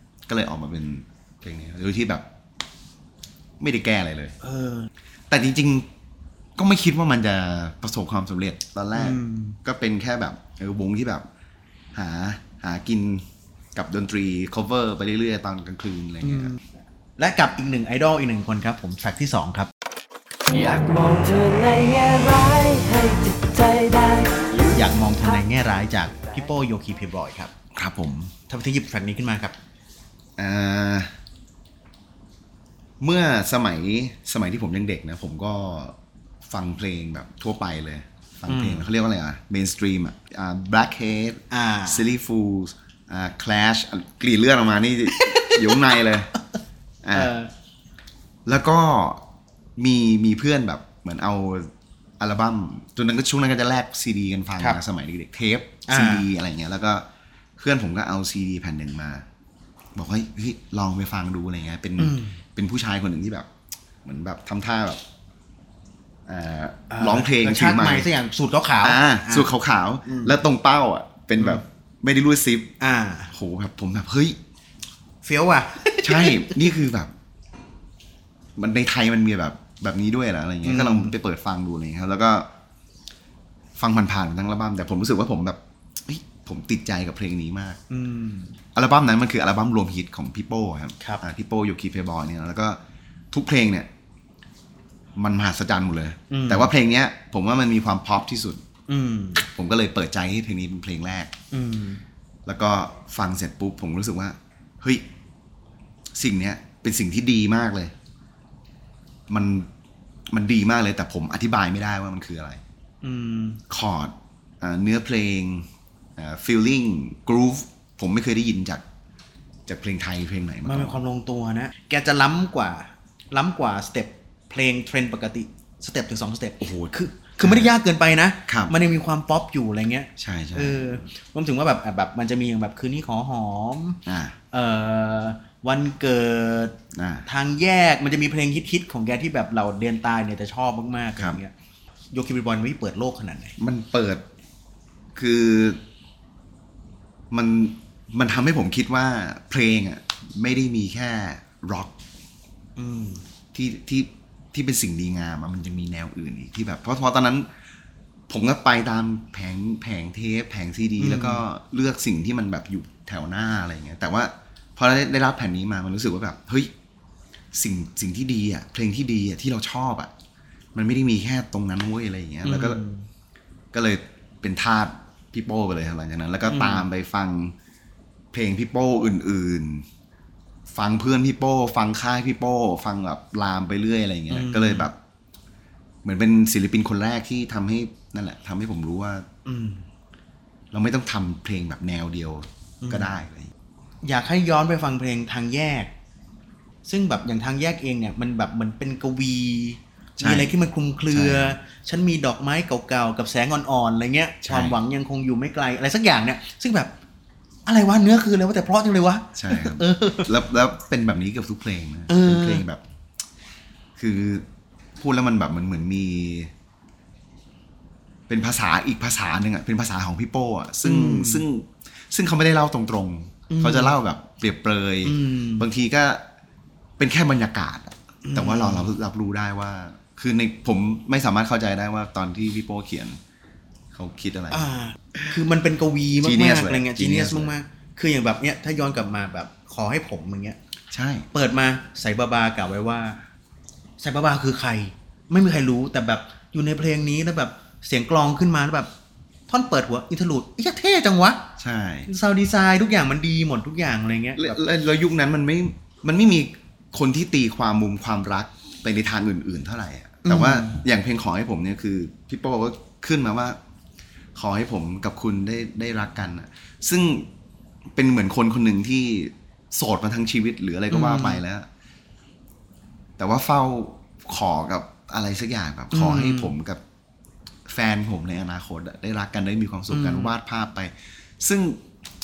ก็เลยออกมาเป็นเพลงนี้โดยที่แบบ ไม่ได้แก้อะไรเลย เออ แต่จริงๆ ก็ไม่คิดว่ามันจะประสบความสำเร็จตอนแรก อืม ก็เป็นแค่แบบเออวงที่แบบ หาหากินกับดนตรี cover ไปเรื่อยๆ ตอนกลางคืนอะไรอย่างเงี้ยครับ และกับอีกหนึ่งไอดอลอีกหนึ่งคนครับผมแทร็กที่ 2 ครับ อยากมองเธอในแง่ร้ายให้จิตใจได้ อยากมองเธอในแง่ร้ายจากพี่โป้โยคีเพย์บอยครับ ครับผม ทำไมถึงหยิบแทร็กนี้ขึ้นมาครับ เอ่อเมื่อสมัยสมัยที่ผมยังเด็กนะ ผมก็ฟังเพลงแบบทั่วไปเลย ฟังเพลงเขาเรียกว่าอะไรอ่ะ mainstream อ่ะอ่า blackhead อ่า silly fools อ่า clash อ่ะกรีดเลือดออกมานี่ อยู่ข้างในเลยอ่า แล้วก็มีมีเพื่อนแบบเหมือนเอาอัลบั้มตอนนั้นก็ช่วงนั้นก็จะแลกซีดีกันฟัง ครับ นะสมัยเด็กๆเทป อ่า ซีดีอะไรเงี้ยแล้วก็เพื่อนผมก็เอาซีดีแผ่นหนึ่งมา บอกว่าเฮ้ยลองไปฟังดูอะไรเงี้ยเป็นเป็นผู้ชายคนหนึ่งที่แบบ เหมือนแบบทำท่าแบบเอ่อร้องเพลง ชาติ ถือ ให ไค์ ม่สักอย่างสูตรขาวๆ อ่าสูทขาวๆ แล้วตรงเป้าอ่ะเป็นแบบไม่ได้รูดซิป อ่า โหแบบผมแบบเฮ้ย เฟี้ยวว่ะ ใช่ นี่คือแบบ มันในไทยมันมีแบบแบบนี้ด้วยเหรออะไรเงี้ย ก็ลองไปเปิดฟังดูอะไรเลยครับ แล้วก็ ฟังผ่านๆทั้งอัลบั้ม แต่ผมรู้สึกว่าผมแบบเฮ้ยผมติดใจกับเพลงนี้มาก อืม อัลบั้มนั้นมันคืออัลบั้มรวมฮิตของพี่โป้ครับ ครับ อ่าพี่โป้โยคีเพย์บอยเนี่ย แล้วก็ทุกเพลงเนี่ย มันมหัศจรรย์หมดเลย แต่ว่าเพลงเนี้ย ผมว่ามันมีความพอปที่สุด อืม ผมก็เลยเปิดใจให้เพลงนี้เป็นเพลงแรก อืม แล้วก็ฟังเสร็จปุ๊บผมรู้สึกว่า เฮ้ย สิ่งเนี้ย เป็นสิ่งที่ดีมากเลย มันมันดีมากเลย แต่ผมอธิบายไม่ได้ว่ามันคืออะไร อืม คอร์ดอ่าเนื้อเพลงฟีลลิ่งกรูฟผมไม่เคยได้ยินจาก จากเพลงไทยเพลงไหนมา มันเป็นค ก่อ วาน มลงตัวนะ แกจะล้ำกว่า ล้ำกว่าสเต็ปเพลงเทรนด์ปกติสเต็ปถึงสองสเต็ป โอ้โหคือ คือไม่ได้ยากเกินไปนะ ครับ มันยังมีความป๊อปอยู่อะไรเงี้ย ใช่ใช่ เออรวมถึงว่าแบบอ่ะแบบมันจะมีอย่างแบบคืนนี้ขอหอม อ่า เอ่อวันเกิด อ่า ทางแยกมันจะมีเพลงฮิตๆของแกที่แบบเราเดนตายเนี่ยจะชอบมากๆอะ ค ไร รับ เงี้ยโยคิบิบอลไม่เปิดโลกขนาดไหน มันเปิดคือมันมันทำให้ผมคิดว่าเพลงอ่ะไม่ได้มีแค่ร็อกที่ที่ที่เป็นสิ่งดีงามอะมันยังมีแนวอื่นอีกที่แบบ เพราะเพราะตอนนั้น ผมก็ไปตามแผงแผงเทปแผงซีดี แล้วก็เลือกสิ่งที่มันแบบอยู่แถวหน้าอะไรอย่างเงี้ยแต่ว่าพอได้ได้รับแผ่นนี้มามันรู้สึกว่าแบบเฮ้ยสิ่งสิ่งที่ดีอ่ะเพลงที่ดีอ่ะที่เราชอบอ่ะมันไม่ได้มีแค่ตรงนั้นเว้ยอะไรอย่างเงี้ยแล้วก็ ก็เลยเป็นทาสพี่โป้ไปเลยครับหลังจากนั้น แล้วก็ตามไปฟังเพลงพี่โป้อื่นๆ ฟังเพื่อนพี่โป้ ฟังค่ายพี่โป้ ฟังแบบลามไปเรื่อยอะไรเงี้ย ก็เลยแบบ เหมือนเป็นศิลปินคนแรกที่ทำให้นั่นแหละทำให้ผมรู้ว่าเราไม่ต้องทำเพลงแบบแนวเดียวก็ได้เลย อยากให้ย้อนไปฟังเพลงทางแยก ซึ่งแบบอย่างทางแยกเองเนี่ย มันแบบเหมันเป็นกวี ใช่ มีอะไรที่มันคลุมเครือ ฉันมีดอกไม้เก่าๆ กับแสงอ่อนๆอะไรเงี้ย ใช่ ความหวังยังคงอยู่ไม่ไกลอะไรสักอย่างเนี่ย ซึ่งแบบอะไรวะเนื้อคืออะไรวะแต่เพราะจังเลยวะ ใช่ครับแล้วแล้วเป็นแบบนี้เกับทุกเพลงนะ เออ เป็นเพลงแบบ คือพูดแล้วมันแบบมันเหมือนมี เป็นภาษาอีกภาษาหนึ่งอ่ะเป็นภาษาของพี่โป้อ่ะซึ่งซึ่งซึ่งเขาไม่ได้เล่าตรงๆ เขาจะเล่าแบบเปรียบเปรยบางทีก็เป็นแค่บรรยากาศอะแต่ว่าเรารับรับรู้ได้ว่า คือในผมไม่สามารถเข้าใจได้ว่าตอนที่พี่โป้เขียน เขาคิดอะไร อ่า คือมันเป็นกวีมาก Genius ๆ เลย อะไรเงี้ยจี Genius เนียส เลย มากๆคืออย่างแบบเนี้ยถ้าย้อนกลับมาแบบขอให้ผมอย่างเงี้ย ใช่ เปิดมาไซบาบากล่าวไว้ว่าไซบาบาคือใคร ไม่มีใครรู้แต่แบบอยู่ในเพลงนี้แล้วแบบเสียงกลองขึ้นมาแล้วแบบ ท่อนเปิดหัวอินทลูดไอ้ยเท่จังวะ ใช่ ซาวด์ดีไซน์ทุกอย่างมันดีหมดทุกอย่างอะไรเงี้ย แล้ว แบบ แล้วแล้วยุคนั้นมันไม่ มันไม่มีคนที่ตีความมุมความรักไปในทางอื่น ๆ เท่าไหร่อะแต่ว่าอย่างเพลงของให้ผมเนี่ยคือพี่โป้ก็ ขึ้นมาว่า ขอให้ผมกับคุณได้ได้รักกันน่ะซึ่งเป็นเหมือนคนคนหนึ่งที่โสดมาทั้งชีวิตหรืออะไรก็ว่าไปแล้ว แต่ว่าเฝ้าขอกับอะไรสักอย่างแบบ ขอให้ผมกับแฟนผมในอนาคตอะได้รักกันได้มีความสุขกันวาดภาพไป ซึ่ง